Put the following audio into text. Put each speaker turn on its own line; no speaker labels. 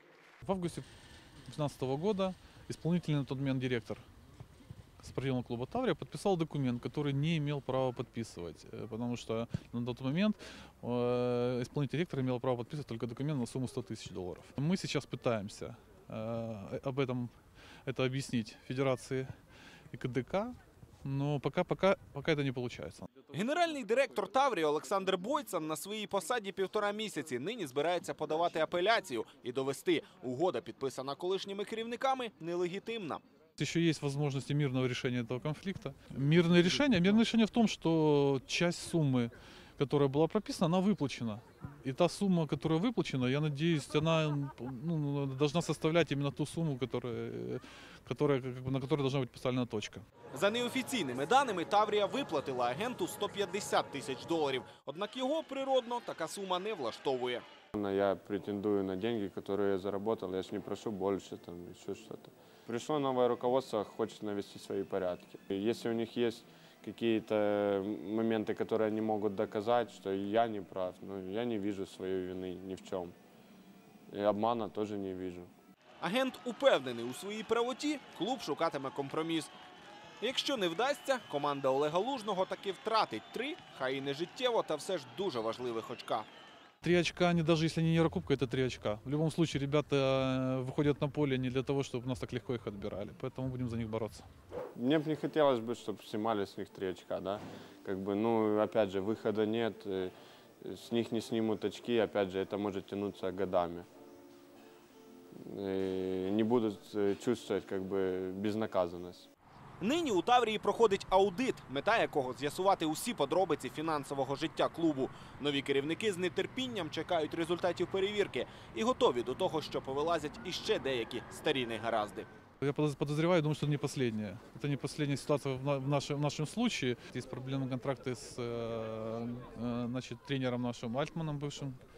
В августі 2016 року виконавчий директор спортивного клуба «Таврия» подписал документ, который не имел права подписывать, э, потому что на тот момент э, исполнительный директор имел право подписывать только документ на сумму 100 тысяч долларов. Мы сейчас пытаемся э, об этом это объяснить Федерации и КДК, но пока, пока, пока это не получается.
Генеральний директор Таврії Олександр Бойцан на своїй посаді півтора місяці нині збирається подавати апеляцію і довести, угода підписана колишніми керівниками нелегітимна
еще есть возможности мирного решения этого конфликта. Мирное решение, мирное решение в том, что часть суммы, которая была прописана, она выплачена. И та сумма, которая выплачена, я надеюсь, она ну, должна составлять именно ту сумму, которая, которая, на которой должна быть поставлена точка.
За неофіційними даними, Таврія виплатила агенту 150 тисяч доларів. Однак його природно така сума не влаштовує.
Я претендую на деньги, которые я заработал. Я ж не прошу больше, там еще что-то. Пришло нове руководство, хоче навести свої порядки. Якщо у них є якісь моменти, які которые можуть доказати, доказать, я не прав, ну, я не вижу своєї вины ні в чому. І обмана теж не вижу.
Агент упевнений у своїй правоті, клуб шукатиме компроміс. Якщо не вдасться, команда Олега Лужного таки втратить три, хай і не життєво, та все ж дуже важливих очка.
Три очка, они даже если они не Еврокубка, это три очка. В любом случае, ребята э, выходят на поле не для того, чтобы нас так легко их отбирали. Поэтому будем за них бороться.
Мне бы не хотелось бы, чтобы снимали с них три очка, да. Как бы, ну, опять же, выхода нет, э, с них не снимут очки, опять же, это может тянуться годами. И не будут э, чувствовать, как бы, безнаказанность.
Нині у Таврії проходить аудит, мета якого з'ясувати усі подробиці фінансового життя клубу. Нові керівники з нетерпінням чекають результатів перевірки і готові до того, що повилазять іще деякі старі негаразди.
Я подозреваю, думаю, що це не последняя. Це не последняя ситуація в нашому в Є случае. Есть э, э, з тренером нашим Альтманом, бывшим